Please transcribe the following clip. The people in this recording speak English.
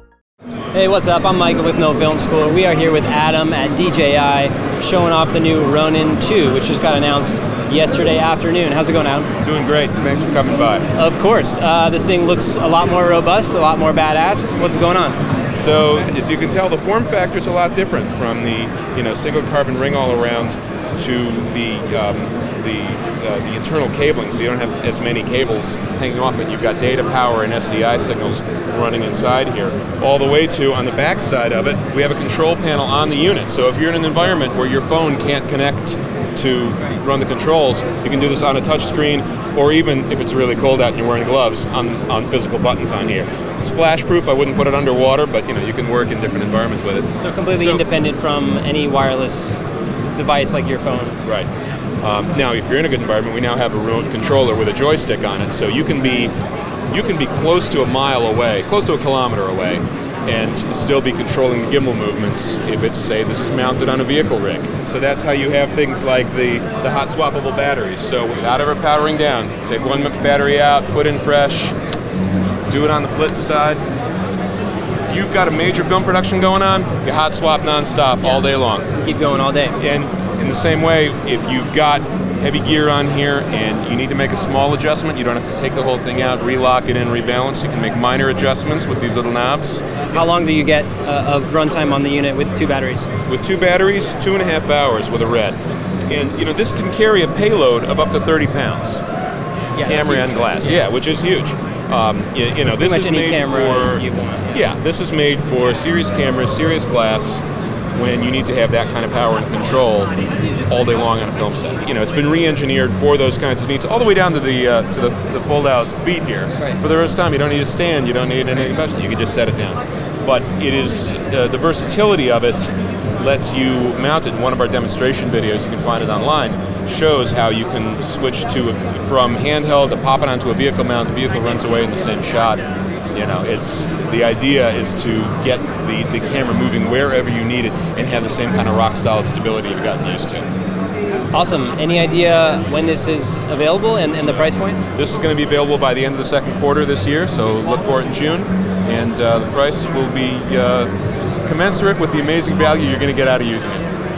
Hey, what's up? I'm Michael with No Film School. We are here with Adam at DJI showing off the new Ronin 2, which just got announced yesterday afternoon. How's it going, Adam? Doing great. Thanks for coming by. Of course. Uh, this thing looks a lot more robust, a lot more badass. What's going on? So, as you can tell, the form factor is a lot different from the you know single carbon ring all around to the um, the uh, the internal cabling. So you don't have as many cables hanging off it. You've got data power and SDI signals running inside here, all the way to on the back side of it, we have a control panel on the unit. So if you're in an environment where your phone can't connect to run the controls, you can do this on a touch screen, or even if it's really cold out and you're wearing gloves, on, on physical buttons on here. Splash proof, I wouldn't put it underwater, but you know you can work in different environments with it. So completely so, independent from any wireless device like your phone. Right. Um, now, if you're in a good environment, we now have a remote controller with a joystick on it, so you can be you can be close to a mile away, close to a kilometer away, and still be controlling the gimbal movements if it's, say, this is mounted on a vehicle rig. So that's how you have things like the, the hot swappable batteries. So without ever powering down, take one battery out, put in fresh, do it on the flip side. If you've got a major film production going on, you hot swap nonstop yeah. all day long. Keep going all day. And in the same way, if you've got heavy gear on here and you need to make a small adjustment, you don't have to take the whole thing out, relock it in, rebalance. You can make minor adjustments with these little knobs. How long do you get uh, of runtime on the unit with two batteries? With two batteries, two and a half hours with a red. And you know this can carry a payload of up to 30 pounds. Yeah, camera and glass, yeah. yeah, which is huge. Um, you, you, know, this is made for yeah, this is made for serious cameras, serious glass, when you need to have that kind of power and control all day long on a film set. You know, it's been re-engineered for those kinds of needs, all the way down to the uh, to the, the fold-out feet here. Right. For the rest of the time, you don't need a stand, you don't need anything you can just set it down. But it is uh, the versatility of it lets you mount it one of our demonstration videos. You can find it online. Shows how you can switch to from handheld to pop it onto a vehicle mount. The vehicle runs away in the same shot you know, it's the idea is to get the, the camera moving wherever you need it and have the same kind of rock solid stability you've gotten used to. Awesome. Any idea when this is available and, and the price point? This is going to be available by the end of the second quarter this year, so look for it in June. And uh, the price will be uh, commensurate with the amazing value you're going to get out of using it.